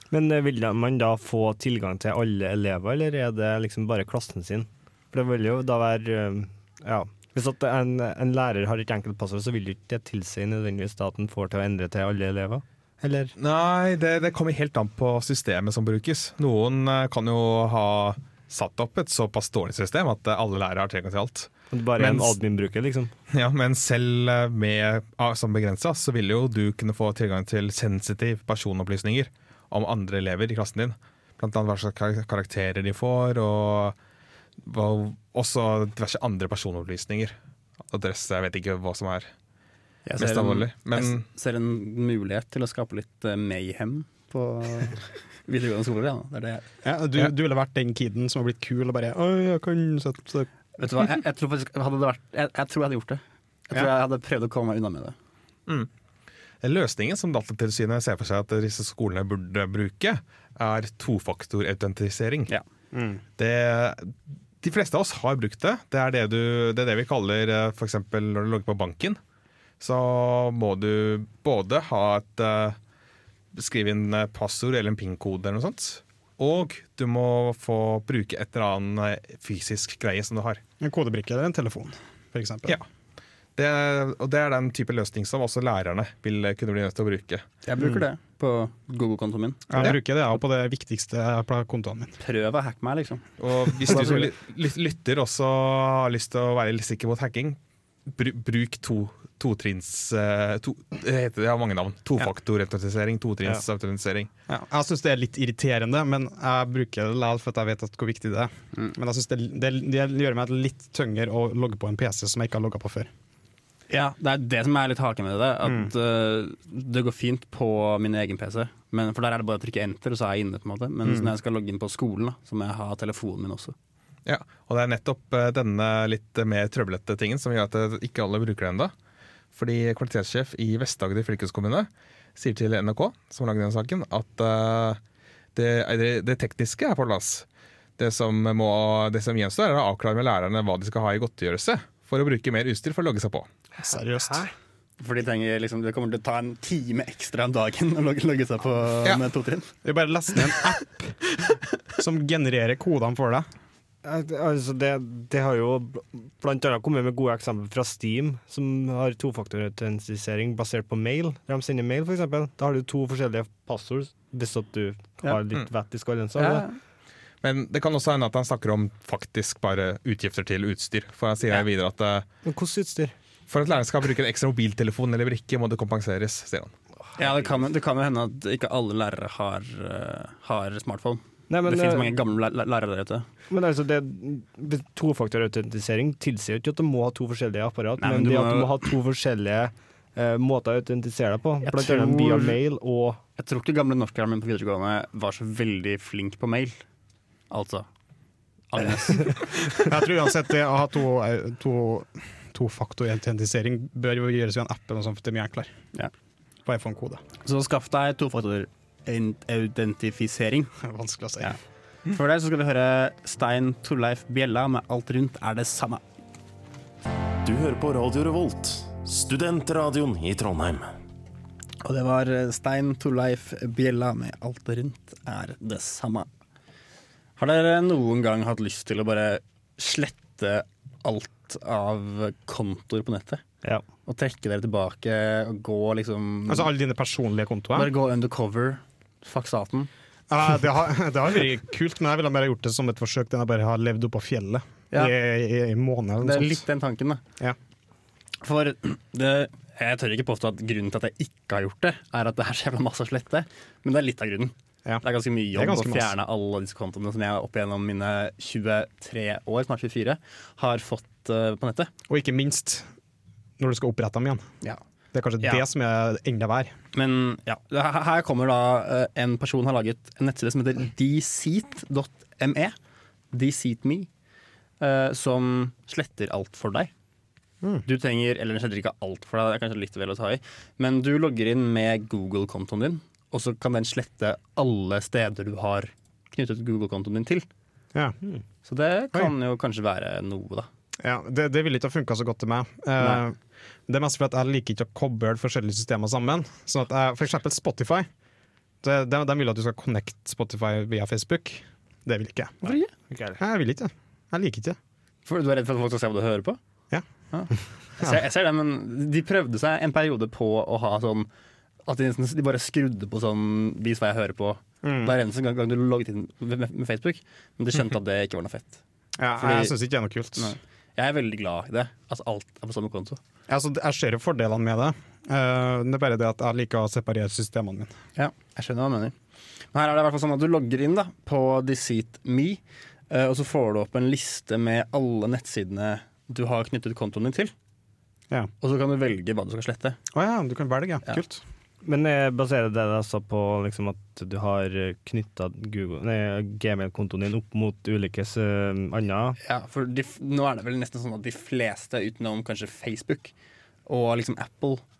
Men eh, vil da- man da få tilgang til alle elever, eller er det liksom bare klassen sin? For det vil jo da være eh, Ja. Hvis at en, en lærer har et enkeltpassord, så vil jo ikke det tilsi nødvendigvis da at en får til å endre til alle elever? Eller? Nei, det, det kommer helt an på systemet som brukes. Noen eh, kan jo ha satt opp et såpass dårlig system at eh, alle lærere har tilgang til alt. At det bare er en Mens- admin-bruker, liksom? Ja, men selv eh, med, ah, som begrensa, så vil jo du kunne få tilgang til sensitive personopplysninger om andre elever i klassen din. Blant annet hva slags kar- karakterer de får, og hva, også diverse andre personopplysninger. Adresse, jeg vet ikke hva som er Jeg mest ser en- alvorlig. Men Jeg s- ser en mulighet til å skape litt eh, mayhem på videregående skoler. Ja. Det er det. jeg- Ja, du, Ja. du ville vært den kiden som har blitt kul og bare Oi, jeg kan sette Vet du hva, jeg, jeg, tror faktisk, hadde det vært, jeg, jeg tror jeg hadde gjort det. Jeg tror jeg hadde prøvd å komme meg unna med det. Løsningen som Datatilsynet ser for seg at disse skolene burde bruke, er tofaktorautentisering. Ja. Mm. Det- De fleste av oss har brukt det. Det er det, du, det, er det vi kaller f.eks. når du logger på banken. Så må du både ha et eh, skrive inn eh, passord eller en PIN-kode eller noe sånt. Og du må få bruke et eller annet eh, fysisk greie som du har. en kodebrikke eller en telefon, for eksempel. Ja. Det, og det er den type løsning som også lærerne vil eh, kunne bli nødt til å bruke. Jeg bruker det på Google-kontoen min. Jeg bruker det ja, på det viktigste på kontoen min. Prøv å hacke meg, liksom. Og hvis du som ly- ly- lytter også har lyst til å være litt sikker mot hacking, bru- bruk to totrinns eh, to, Det heter det har mange navn. Tofaktorautentisering, totrinnsautentisering. Ja, jeg syns det er litt irriterende, men jeg bruker det likevel for at jeg vet at hvor viktig det er. Men jeg synes det, det, det gjør meg litt tyngre å logge på en PC som jeg ikke har logga på før. Ja, Det er det som er litt haken med det. At eh, Det går fint på min egen PC, men, for der er det bare å trykke enter, og så er jeg inne. på en måte Men når jeg skal logge inn på skolen, da, så må jeg ha telefonen min også. Ja, og det er nettopp eh, denne litt mer trøblete tingen som gjør at eh, ikke alle bruker det ennå. Fordi kvalitetssjef i Vest-Agder fylkeskommune sier til NRK, som lagde den saken, at eh, det, det, det tekniske er på plass. Det som, må, det som gjenstår, er å avklare med lærerne hva de skal ha i godtgjørelse for å bruke mer utstyr for å logge seg på. Seriøst. For de trenger liksom, det kommer til å ta en time ekstra om dagen å logge, logge seg på Ja. med to trinn. Vi bare laster ned en app som genererer kodene for deg. Ja, det- Altså det, det har jo bl- blant annet kommet med gode eksempler fra Steam, som har tofaktorautentisering basert på mail. Der de sender mail, f.eks. Da har du to forskjellige passord, hvis at du har litt vett i skallen. Så, har du det. Men det kan også hende at han snakker om faktisk bare utgifter til utstyr. For han sier videre at eh, Men hvordan utstyr? for at læreren skal bruke en ekstra mobiltelefon eller brikke, må det kompenseres, sier han. Ja, det kan, det kan jo hende at ikke alle lærere har, eh, har smartphone. Nei, men, det finnes eh, mange gamle læ- læ- lærere der ute. Men altså, det, tofaktorautentisering tilsier jo ikke at du må ha to forskjellige apparat, Nei, men men, du det må- at du må ha to forskjellige eh, måter å autentisere deg på, Jeg blant annet via tror- mail og Jeg tror ikke gamle norsklæreren min på videregående var så veldig flink på mail. Altså Agnes. Jeg tror uansett det å ha to, to, tofaktor-autentisering bør jo gjøres via en app, eller noe sånt, for det er mye enklere. Ja. På iPhone-kode. Så skaff deg tofaktorautentifisering. Vanskelig å si. Ja. Før det så skal vi høre Stein Torleif Bjella med 'Alt rundt er det samme'. Du hører på Radio Revolt, studentradioen i Trondheim. Og det var Stein Torleif Bjella med 'Alt rundt er det samme'. Har dere noen gang hatt lyst til å bare slette alt av kontoer på nettet? Ja. Og trekke dere tilbake og gå liksom Altså alle dine personlige kontoer. Bare gå undercover. Fuck staten. Ja, det, har, det har vært kult, men jeg ville mer gjort det som et forsøk den jeg bare har levd oppå fjellet Ja. i, i, i en måned eller Det er noe litt sånt. den tanken, da. Ja. For det, jeg tør ikke påstå at grunnen til at jeg ikke har gjort det, er at det er så jævla masse å slette, men det er litt av grunnen. Ja. Det er ganske mye Det er jobb ganske å masse. fjerne alle disse kontoene som jeg opp gjennom mine 23 år, snart 24, har fått eh, på nettet. Og ikke minst når du skal opprette dem igjen. Det er kanskje Ja. det som er enda verre. Men ja, her her kommer da eh, en person har laget en nettside som heter dseat.me, dseatme, eh, som sletter alt for deg. Du trenger, eller den sletter ikke alt for deg, det er kanskje litt vel å ta i, men du logger inn med Google-kontoen din, og så kan den slette alle steder du har knyttet Google-kontoen din til. Ja. Så det kan jo kanskje være noe, da. Ja, det, det ville ikke ha funka så godt til meg. Eh, Nei. det er mest fordi at jeg liker ikke å koble forskjellige systemer sammen. Sånn at jeg, for eksempel Spotify. Det, de, de vil at du skal connecte Spotify via Facebook. Det vil ikke jeg. Hvorfor ikke? Jeg vil ikke. Jeg liker ikke. For du er redd for at folk skal se hva du hører på? Ja. Jeg, ser, jeg ser det, men de prøvde seg en periode på å ha sånn At de, nesten- de bare skrudde på sånn 'vis hva jeg hører på' hver eneste gang, gang du logget inn med, med Facebook. Men de skjønte at det ikke var noe fett. Ja, Fordi- jeg syns ikke det er noe kult. Nei. Jeg er veldig glad i det. Altså alt er på samme konto. Altså, jeg ser jo fordelene med det. Eh, det er bare det at jeg liker å separere systemene mine. Ja, jeg skjønner hva du mener. Men her er det i hvert fall sånn at du logger inn da, på Deceit Me, eh, og så får du opp en liste med alle nettsidene du har knyttet kontoen din til. Ja. Og så kan du velge hva du skal slette. Å ja, du kan velge. Ja. Kult. Men jeg baserer det altså på liksom, at du har knytta Gmail-kontoen din opp mot ulike uh, andre Ja, for de, f- nå er det vel nesten sånn at de fleste utenom kanskje Facebook og liksom Apple